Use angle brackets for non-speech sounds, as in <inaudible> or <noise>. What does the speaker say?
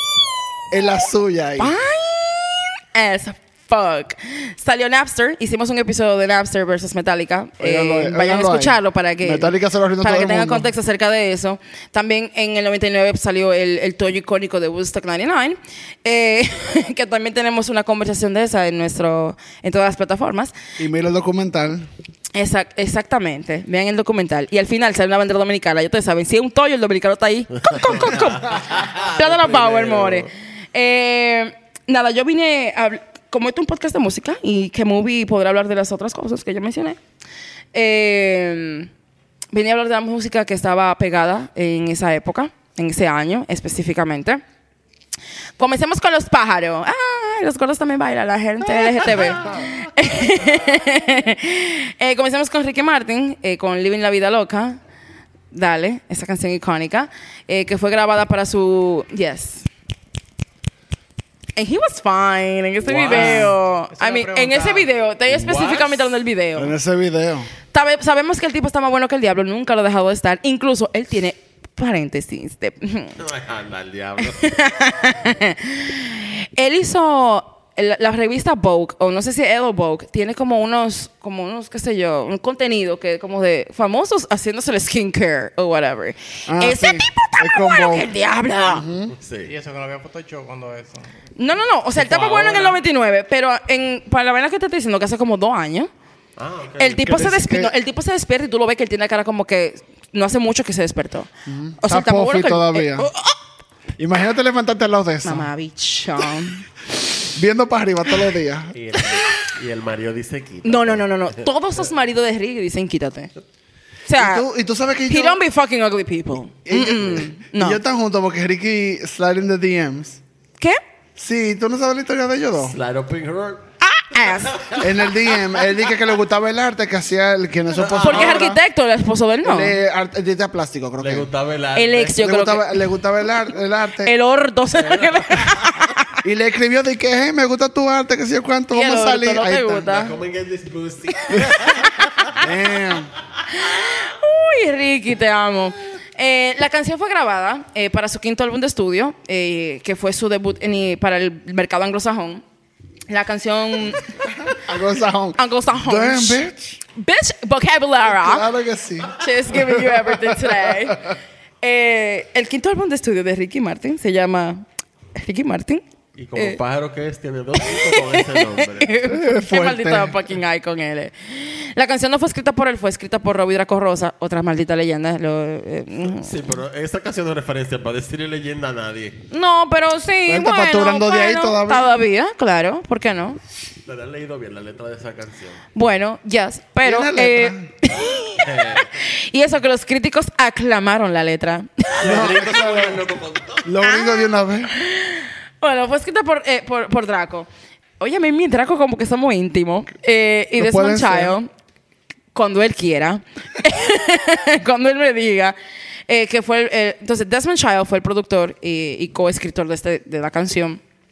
en la suya Ah. ahí. Fine as fuck. Salió Napster. Hicimos un episodio de Napster versus Metallica. Óiganlo Eh, ahí, vayan a óiganlo ahí. escucharlo para que, Metallica se lo arruinó para todo que el tengan mundo. contexto acerca de eso. También en el 99 salió el, el toyo icónico de Woodstock 99, eh, <laughs> que también tenemos una conversación de esa en, nuestro, en todas las plataformas. Y mira el documental. Exact- exactamente. Vean el documental. Y al final sale una bandera dominicana. Ya ustedes saben, si es un toyo, el dominicano está ahí. ¡Cum, cum, cum, cum! Dando la Lo power, primero. more. Eh, nada, yo vine a... habl- Como esto es un podcast de música y que Movie podrá hablar de las otras cosas que yo mencioné, eh, vine a hablar de la música que estaba pegada en esa época, en ese año específicamente. Comencemos con los pájaros. Ah, los gordos también bailan, la gente LGTB. <laughs> Eh, comencemos con Ricky Martin, eh, con Living la Vida Loca. Dale, esa canción icónica, eh, que fue grabada para su... Yes. And he was fine en ese Wow. video. Eso I le mean, en ese preguntaba. video, estoy específicamente hablando del video. En ese video. Sabe- sabemos que el tipo está más bueno que el diablo, nunca lo ha dejado de estar. Incluso él tiene paréntesis. de- <laughs> Anda, el diablo. él hizo el- la revista Vogue, o no sé si Edo Vogue, tiene como unos, como unos, qué sé yo, un contenido que como de famosos haciéndose el skincare o whatever. Ah, Ese sí. tipo Es está más bueno como- que el diablo. Y Sí. eso que lo había puesto yo cuando eso. No, no, no. O sea, él estaba Tipo bueno en el ahora. 99, pero en, para la vaina que te estoy diciendo que hace como dos años, Ah, ok. el tipo, que se des- despi- que- no, el tipo se despierta y tú lo ves que él tiene la cara como que no hace mucho que se despertó. O Está sea, está más puffy bueno que el- todavía. eh, oh, oh, Imagínate levantarte al lado de eso. Mamá, bichón. Viendo para arriba todos los días. Y el, y el Mario dice quita. No, no, no, <laughs> no, no. Todos los maridos de Ricky dicen quítate. O sea, y, tú, y tú sabes que he yo... don't be fucking ugly people. y- Mm-mm. y No. yo están juntos porque Ricky slide in the DMs. ¿Qué? Sí, ¿tú no sabes la historia de ellos dos? Slide up in her. Ah, ass. En el DM, él dijo que le gustaba el arte que hacía el que no su esposo Porque es ahora. arquitecto, el esposo de él no. Le, art- artista plástico, creo Le que. gustaba el arte. El ex, yo le, creo gustaba, que. le gustaba el, ar- el arte. <laughs> El orto será que le. Y le escribió de que, hey, me gusta tu arte, que sé yo cuánto, Y el vamos a orto salir. no Ahí te está. gusta. Come and get this pussy. Damn. <laughs> Uy, Ricky, te amo. Eh, la canción fue grabada eh, para su quinto álbum de estudio, eh, que fue su debut en, i- para el mercado anglosajón. <laughs> La canción Anglosajón. anglosajón. Damn, bitch. Bitch, vocabulary. Claro que sí. She's giving you everything today. Eh, el quinto álbum de estudio de Ricky Martin se llama Ricky Martin. Y como Eh. pájaro que es, tiene dos hijos con ese <laughs> nombre. <laughs> Qué Fuerte. maldita fucking icon él. La canción no fue escrita por él, fue escrita por Robbie Draco Rosa, otra maldita leyenda. Lo, eh, mm. Sí, pero esta canción no es referencia para decirle leyenda a nadie. no, pero sí. está bueno, facturando de ahí bueno, todavía. Todavía, claro, ¿por qué no? Le han leído bien la letra de esa canción. Bueno, yes, pero. Bien la letra. Eh, eh, <laughs> y eso que los críticos aclamaron la letra. los gringos se vuelven locos con todo. Lo Ah. gringo de una vez. Bueno, fue escrita por, eh, por, por Draco. Oye, a mí mi Draco como que somos íntimos. Eh, y No Desmond pueden ser. Child, cuando él quiera, <laughs> cuando él me diga, eh, que fue... el- el- entonces, Desmond Child fue el productor y, y coescritor de, este, de la canción.